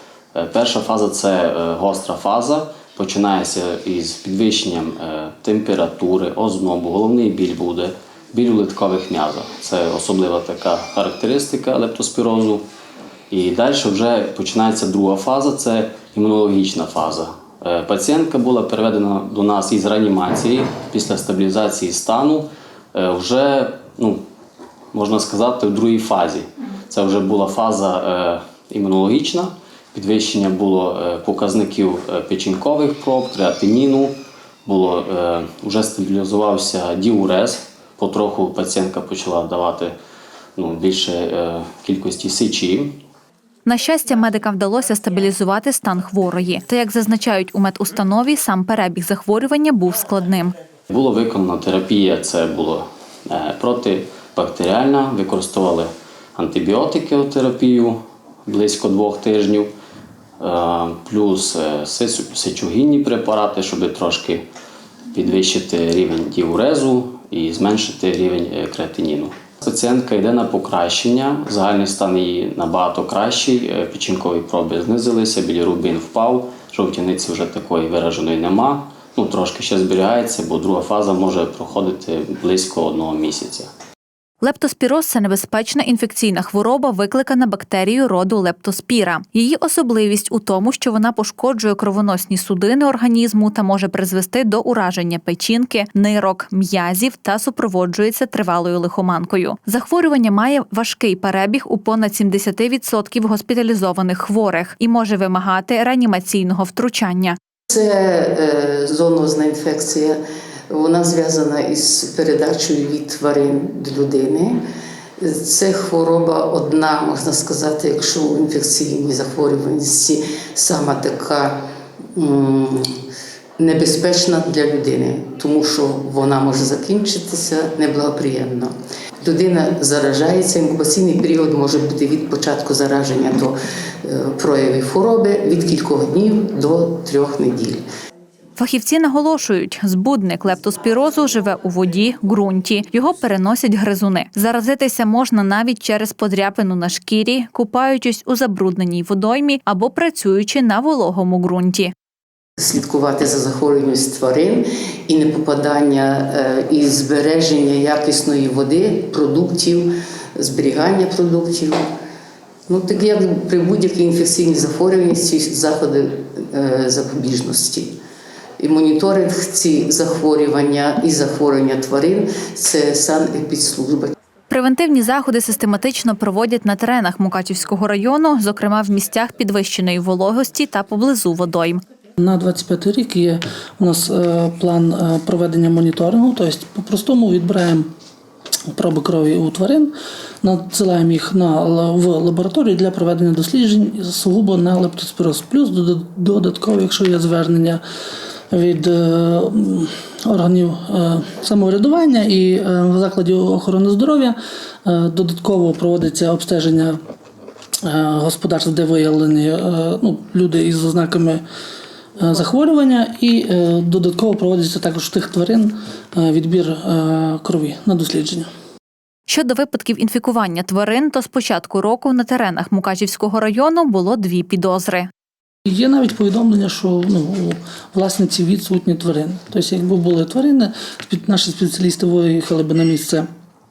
Е, Перша фаза це е, гостра фаза, починається із підвищенням е, температури, ознобу, головний біль буде, біль у литкових м'язах. Це особлива така характеристика лептоспірозу. І далі вже починається друга фаза це імунологічна фаза. Пацієнтка була переведена до нас із реанімації після стабілізації стану. Вже, ну, можна сказати, в другій фазі. Це вже була фаза е, імунологічна, підвищення було е, показників е, печінкових проб, креатиніну, було, вже стабілізувався діурез, потроху пацієнтка почала давати ну, більше кількості сечі. На щастя, медикам вдалося стабілізувати стан хворої. Та як зазначають у медустанові, сам перебіг захворювання був складним. Була виконана терапія, це було е, протибактеріальна, використовували антибіотики близько двох тижнів, е, плюс е, сечогінні препарати, щоб трошки підвищити рівень діурезу і зменшити рівень е, креатиніну. Пацієнтка йде на покращення, загальний стан її набагато кращий, печінкові проби знизилися, білірубін впав, жовтяниці вже такої вираженої нема. Ну, трошки ще зберігається, бо друга фаза може проходити близько одного місяця. Лептоспіроз це небезпечна інфекційна хвороба, викликана бактерією роду лептоспіра. Її особливість у тому, що вона пошкоджує кровоносні судини організму та може призвести до ураження печінки, нирок, м'язів та супроводжується тривалою лихоманкою. Захворювання має важкий перебіг у понад 70% госпіталізованих хворих і може вимагати реанімаційного втручання. Це е, зоонозна інфекція. Вона зв'язана із передачею від тварин до людини. Це хвороба одна, можна сказати, якщо у інфекційній захворюваності сама така небезпечна для людини, тому що вона може закінчитися неблагоприємно. Людина заражається, інкубаційний період може бути від початку зараження до е, проявів хвороби від кількох днів до трьох неділь. Фахівці наголошують, збудник лептоспірозу живе у воді, ґрунті. Його переносять гризуни. Заразитися можна навіть через подряпину на шкірі, купаючись у забрудненій водоймі або працюючи на вологому ґрунті. слідкувати за захворюваністю тварин і непопадання е, і збереження якісної води, продуктів, зберігання продуктів. Ну, так як при будь-якій інфекційній захворюваності заходи е, запобіжності. І моніторинг ці захворювання і захворювання тварин це санепідслужба. Превентивні заходи систематично проводять на теренах Мукачівського району, зокрема в місцях підвищеної вологості та поблизу водойм. На 25 рік є у нас е, план е, проведення моніторингу, тобто по-простому відбираємо проби крові у тварин, надсилаємо їх на, в лабораторію для проведення досліджень сугубо на лептоспіроз. Плюс дод- додатково, якщо є звернення від е, органів е, самоврядування і е, закладів охорони здоров'я, додатково проводиться обстеження господарств, де виявлені ну, люди із ознаками захворювання, і додатково проводиться також тих тварин відбір крові на дослідження. Щодо випадків інфікування тварин, то з початку року на теренах Мукачівського району було дві підозри. Є навіть повідомлення, що ну, у власниці відсутні тварини. Тобто, якби були тварини, наші спеціалісти виїхали б на місце